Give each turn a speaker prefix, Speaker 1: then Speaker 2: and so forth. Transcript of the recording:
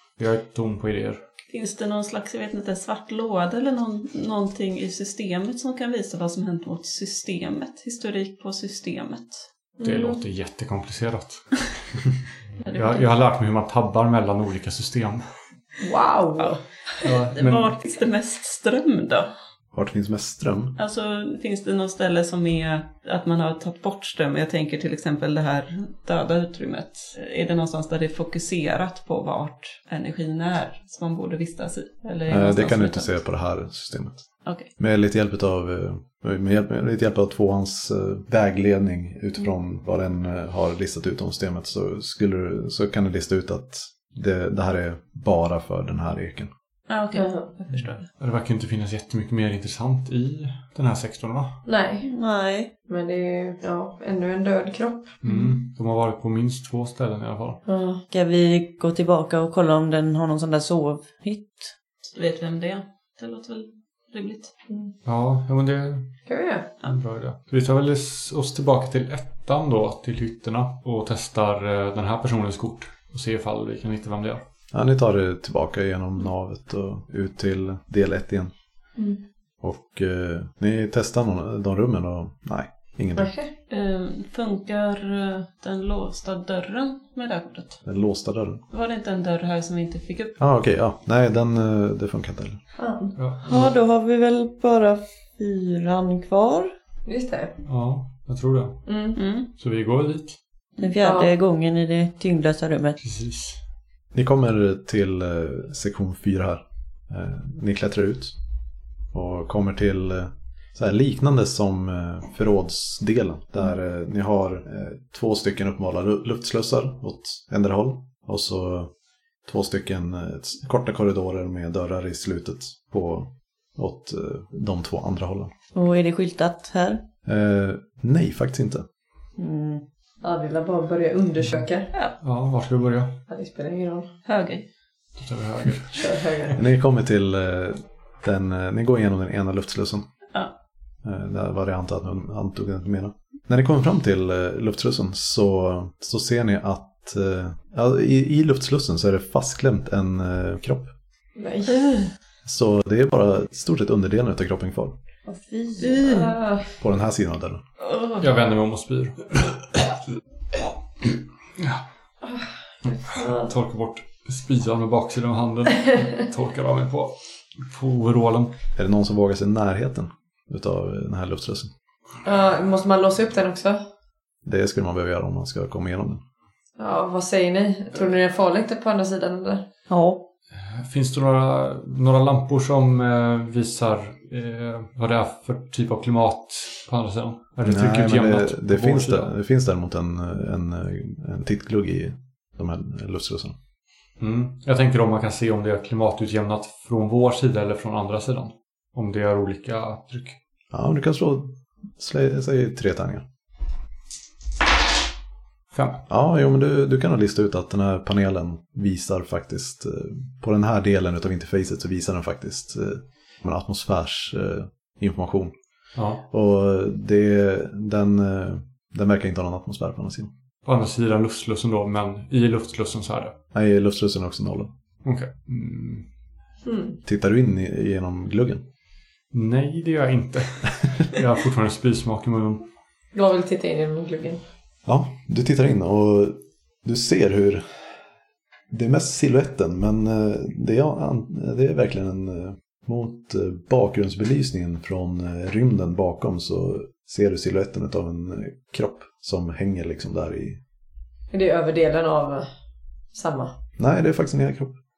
Speaker 1: Jag är tom på idéer.
Speaker 2: Finns det någon slags, jag vet inte, svart låda eller någon, någonting i systemet som kan visa vad som hänt mot systemet? Historik på systemet?
Speaker 1: Det
Speaker 3: mm.
Speaker 1: låter jättekomplicerat.
Speaker 2: Eller-
Speaker 1: Jag, jag har lärt mig hur man tabbar mellan olika system.
Speaker 3: Wow!
Speaker 2: Ja.
Speaker 1: Ja, men,
Speaker 2: Vart finns det mest ström då?
Speaker 4: Vart finns mest ström?
Speaker 2: Alltså finns det något ställe som är att man har tagit bort ström? Jag tänker till exempel det här döda utrymmet. Eh, Är det någonstans där det är fokuserat på vart energin är som man borde vistas i? Eller är
Speaker 4: Eh, Det
Speaker 2: någonstans
Speaker 4: kan du
Speaker 2: som
Speaker 4: inte
Speaker 2: är
Speaker 4: se
Speaker 2: tomt?
Speaker 4: på det här systemet.
Speaker 2: Okej.
Speaker 4: Med lite hjälp av, eh, med hjälp, med lite hjälp av tvåans eh, vägledning utifrån vad den eh, har listat ut om systemet så, skulle, du- så kan du lista ut att det, det här är bara för den här eken.
Speaker 2: Ah, okej.
Speaker 3: Jaha.
Speaker 2: Jag förstår.
Speaker 1: det verkar inte finnas jättemycket mer intressant i den här sektorn va?
Speaker 3: Nej,
Speaker 5: Nej.
Speaker 3: men det är ja, ännu en död kropp.
Speaker 1: Mm. De har varit på minst två ställen i alla fall.
Speaker 3: Ja.
Speaker 5: Ska vi gå tillbaka och kolla om den har någon sån där sovhytt?
Speaker 2: Så du vet vem det är? Det låter väl rimligt.
Speaker 1: Ja, ja men det är
Speaker 3: Kan vi göra?
Speaker 1: en bra idé. Vi tar väl oss tillbaka till ettan då, till hytterna och testar eh, den här personens kort och ser ifall vi kan hitta vem det är.
Speaker 4: Ja, ni tar det tillbaka genom navet och ut till del 1 igen.
Speaker 3: Mm.
Speaker 4: Och eh, ni testar någon, de rummen och nej, ingenting.
Speaker 3: Nähä.
Speaker 2: Ehm, funkar eh, den låsta dörren med det här kortet?
Speaker 4: Den låsta dörren.
Speaker 2: Var det inte en dörr här som vi inte fick upp?
Speaker 4: Ja, ah, okej. ja. Nej, den, eh, det funkar inte heller.
Speaker 3: Fan.
Speaker 1: Ja,
Speaker 5: Ja, då har vi väl bara fyran kvar.
Speaker 3: Just det.
Speaker 1: ja jag tror det.
Speaker 3: Mm.
Speaker 2: Mm.
Speaker 1: Så vi går dit.
Speaker 5: Den fjärde
Speaker 3: Ja.
Speaker 5: gången i det tyngdlösa rummet.
Speaker 1: Precis.
Speaker 4: Ni kommer till eh, sektion 4 här. Eh, Ni klättrar ut och kommer till eh, så här, liknande som eh, förrådsdelen. Där eh, ni har eh, två stycken uppmålade lu- luftslussar åt ändra håll. Och så två stycken eh, s- korta korridorer med dörrar i slutet på, åt eh, de två andra hållen.
Speaker 5: Och är det skyltat här?
Speaker 4: Eh, nej, faktiskt inte.
Speaker 5: Mm.
Speaker 3: Ja, det är bara att börja undersöka.
Speaker 1: Ja, var ska vi börja?
Speaker 3: Ja, det spelar ingen roll.
Speaker 2: Höger.
Speaker 1: Då tar vi höger.
Speaker 3: Kör höger.
Speaker 4: Ni kommer till eh, den, eh, ni går igenom den ena luftslussen.
Speaker 2: Ja.
Speaker 4: Eh, Det var det jag antog, antog att du menade. När ni kommer fram till eh, luftslussen så, så ser ni att eh, ja, i, i luftslussen så är det fastklämt en eh, kropp.
Speaker 3: Nej.
Speaker 4: Så det är bara i stort sett underdelen av kroppen kvar.
Speaker 5: Vad fint.
Speaker 3: Ah,
Speaker 4: På den här sidan av dörren.
Speaker 2: Åh,
Speaker 1: Jag vänder mig om och spyr.
Speaker 3: fan.
Speaker 1: Torkar bort spyan med baksidan av handen. Torkar av mig på, på overallen.
Speaker 4: Är det någon som vågar sig i närheten utav eh, den här luftslussen?
Speaker 3: Ja, måste man låsa upp den också?
Speaker 4: Det skulle man behöva göra om man ska komma igenom den.
Speaker 3: Ja, vad säger ni? Tror ni det är farligt på andra sidan eller?
Speaker 5: Ja.
Speaker 1: Finns det några, några lampor som eh, visar eh, vad det är för typ av klimat på andra sidan? Är det trycket
Speaker 4: men
Speaker 1: jämnat?
Speaker 4: det,
Speaker 1: på
Speaker 4: det,
Speaker 1: vår
Speaker 4: finns
Speaker 1: sida?
Speaker 4: det, det finns däremot en, eh, en, en tittglugg i de här luftslussarna.
Speaker 1: Mm. Jag tänker om man kan se om det är klimatutjämnat från vår sida eller från andra sidan. Om det är olika tryck.
Speaker 4: Ja, men du kan slå, slä, säg tre tärningar.
Speaker 1: Fem.
Speaker 4: Ja, jo, men du, du kan ha listat ut att den här panelen visar faktiskt, eh, på den här delen av interfacet så visar den faktiskt eh, en atmosfärsinformation.
Speaker 1: Ja.
Speaker 4: Och eh, det, den, eh, den verkar inte ha någon atmosfär på andra sidan.
Speaker 1: På andra sidan luftslussen då, men i luftslussen så är det.
Speaker 4: Nej, luftslussen är också nollen.
Speaker 1: Okej. Mm.
Speaker 3: Mm.
Speaker 4: Tittar du in i- genom gluggen?
Speaker 1: Nej, det gör jag inte. jag har fortfarande spysmak i munnen.
Speaker 3: Jag vill titta in genom gluggen.
Speaker 4: Ja, du tittar in och du ser hur... Det är mest siluetten, men eh, det är, an- det är verkligen en... eh, Mot eh, bakgrundsbelysningen från eh, rymden bakom så ser du siluetten av en eh, kropp som hänger liksom där i...
Speaker 3: Är det överdelen av eh, samma?
Speaker 4: Nej, det är faktiskt en hel kropp.